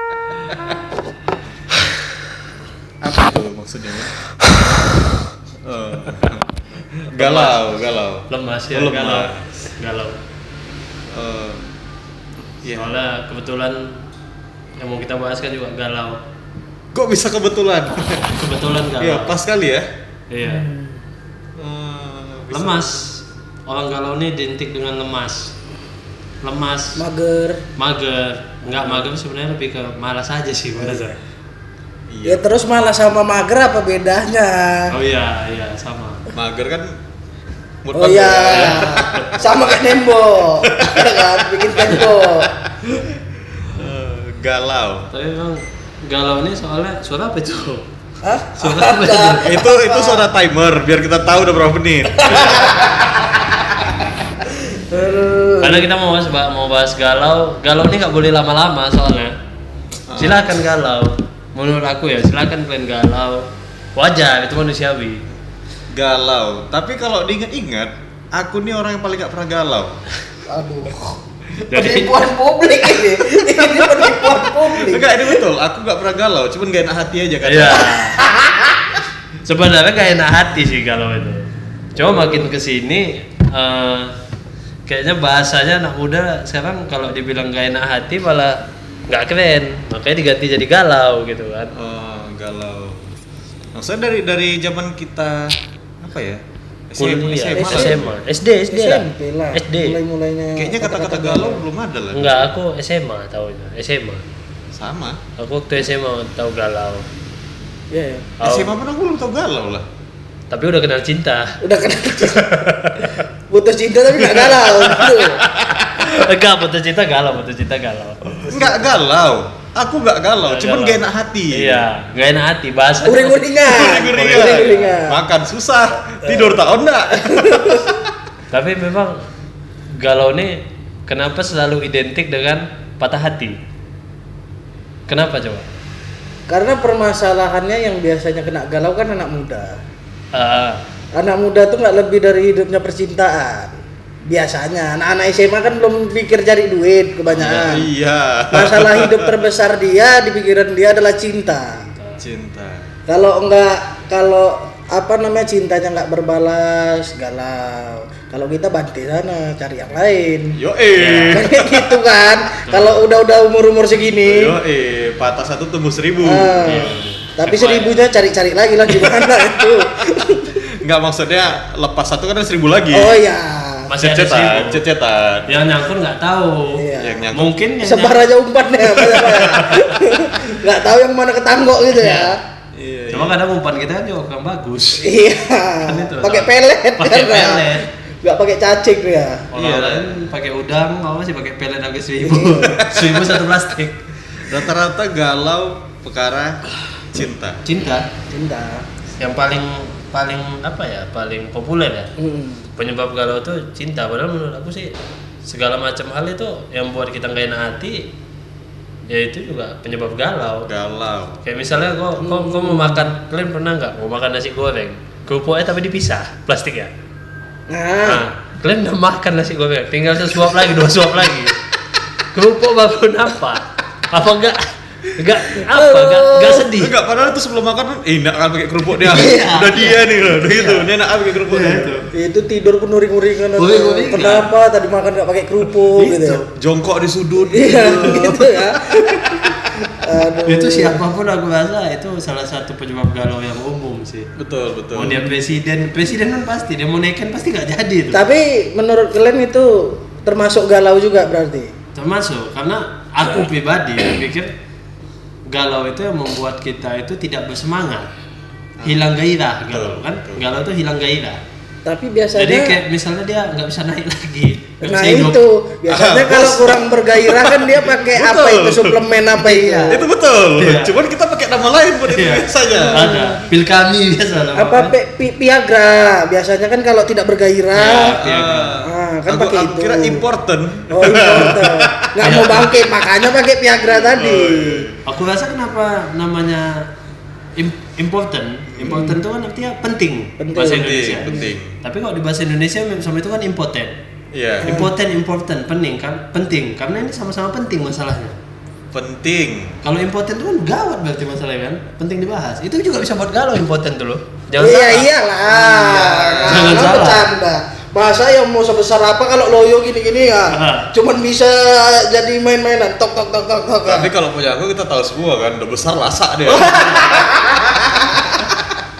Apa itu maksudnya? Eh, galau, galau. lemas ya Lemas. galau galau Eh, iya. soalnya kebetulan yang mau kita bahas kan juga galau Kok bisa kebetulan? kebetulan galau Iya, pas kali ya. Iya. Eh, bisa. lemas orang galau ini identik dengan lemas lemas Mager. mager nggak mager sebenarnya lebih ke malas aja sih malas Oh, aja. Iya. Ya terus malah sama mager apa bedanya? oh iya iya sama Mager kan mood Oh mager iya, ya. sama kayak tembok, ya kan? Bikin tembok. Eh, galau. tapi memang galau ini soalnya suara apa itu Hah? Suara apa? Apa? Itu itu suara timer biar kita tahu udah berapa menit. Aduh. karena kita mau bahas mau bahas galau galau ini nggak boleh lama-lama soalnya silakan galau menurut aku ya silakan kalian galau wajar itu manusiawi Galau. Tapi kalau diingat-ingat, aku nih orang yang paling gak pernah galau. Aduh. Jadi- penipuan publik ini. Ini penipuan publik. Enggak, ini betul. Aku gak pernah galau, cuman gak enak hati aja kan. Iya. Sebenarnya gak enak hati sih kalau itu. Cuma makin kesini, eh, kayaknya bahasanya anak muda sekarang kalau dibilang gak enak hati malah nggak keren. Makanya diganti jadi galau gitu kan. Oh, galau. Maksudnya dari dari zaman kita apa ya? Kuliah, SMA, lah. SMA, SD, SD lah. SMP lah. SD. Mulai-mulainya. Kayaknya kata-kata galau belum ada lah. Enggak, aku SMA tahunya, SMA. Sama. Aku waktu SMA tahu galau. Iya, ya. Tahu. SMA pun aku belum tau galau lah. Tapi udah kenal cinta. Udah kena Putus cinta tapi gak galau. Gitu. Enggak, putus cinta galau, putus cinta galau. Enggak galau. Aku gak galau, Nggak Oh, cuman galau. gak enak hati. Iya, gak enak hati bahasa. Uring-uringan. Geringan. Uring-uringan. Makan susah, tidur tak enggak. Tapi memang galau ini kenapa selalu identik dengan patah hati? Kenapa coba? Karena permasalahannya yang biasanya kena galau kan anak muda. Eh, Anak muda tuh nggak lebih dari hidupnya percintaan. Biasanya anak-anak SMA kan belum pikir cari duit kebanyakan. Iya. Masalah hidup terbesar dia di pikiran dia adalah cinta. Cinta. Kalau enggak kalau apa namanya cintanya nggak berbalas galau. Kalau kita bantai sana cari yang lain. Yo eh. Kayak gitu kan. Kalau udah-udah umur-umur segini. Iya. Yo eh, patah satu tumbuh seribu. ah, tapi seribunya cari-cari lagi lah gimana itu. Enggak maksudnya lepas satu kan ada seribu Iya. lagi. Oh ya. masih ada Cecetan, seribu. cecetan. Yang nyangkut nggak tahu. Iya. Yang nyangkut. Mungkin yang Sebar nyangkut- aja umpan ya. Nggak tahu yang mana ketanggok gitu ya. Iya. Cuma kadang umpan kita kan juga kurang bagus. Kan Iya. itu. Pakai pelet. Pakai kan, Ra? pelet. Nggak pakai cacing ya. Orang Iya. lain pakai udang, kamu masih pakai pelet harga seribu. seribu satu plastik. Rata-rata galau perkara cinta. Cinta Cinta. yang paling paling apa ya paling populer ya Mm. penyebab galau tuh cinta padahal menurut aku sih segala macam hal itu yang buat kita nggak enak hati ya itu juga penyebab galau Galau. kayak misalnya kok kok kok mau makan kalian pernah nggak mau makan nasi goreng kerupuknya tapi dipisah plastik ya Nah, nah kalian udah makan nasi goreng tinggal sesuap lagi dua suap lagi kerupuk bangun apa apa enggak enggak apa enggak enggak sedih Enggak, padahal tuh sebelum makan kan eh, enak kan pakai kerupuk dia. Iya. Udah dia nih loh, udah gitu. Ini enak kan pakai kerupuk dia. Ah. itu tidur pun uring-uringan. atau Uring-uringan. Kenapa tadi makan nggak pakai kerupuk gitu. Jongkok di sudut. Iya, gitu ya. Aduh. itu siapapun aku rasa itu salah satu penyebab galau yang umum sih Betul, betul. mau dia presiden presiden kan pasti dia mau naikin pasti nggak jadi itu Tapi menurut kalian itu termasuk galau juga berarti? termasuk karena aku pribadi pikir galau itu yang membuat kita itu tidak bersemangat hilang gairah galau kan galau itu hilang gairah Tapi biasanya jadi kayak misalnya dia nggak bisa naik lagi nggak nah bisa hidup. itu biasanya Ah, kalau bos. kurang bergairah kan dia pakai apa Betul. itu suplemen apa itu? Itu betul. Iya. Cuman kita pakai nama lain buat itu Iya. saja. ada pil kami biasa lah apa Pi- Pi- Viagra biasanya kan kalau tidak bergairah Iya. Ah, Ah, kan aku, pakai aku itu. kira important. oh important nggak mau bangkit makanya pakai Oh, Viagra tadi. iya. Aku rasa kenapa namanya im- important, important itu kan artinya penting, Hmm. Penting. bahasa Indonesia. penting penting Tapi kalau di bahasa Indonesia sama itu kan impoten. iya Hmm. Impoten, important, penting kan, penting. Karena ini sama-sama penting masalahnya. penting Kalau impoten itu kan gawat berarti masalahnya kan, penting dibahas. Itu juga bisa buat galau impoten tuh loh. Jangan iya salah. iyalah. Iya. Jangan Kalau salah. bercanda. Bahasa yang mau sebesar apa kalau loyo gini-gini ya. Ah. Cuman bisa jadi main-mainan tok tok tok tok tok. tapi kalau punya aku kita tahu semua kan udah besar lasak dia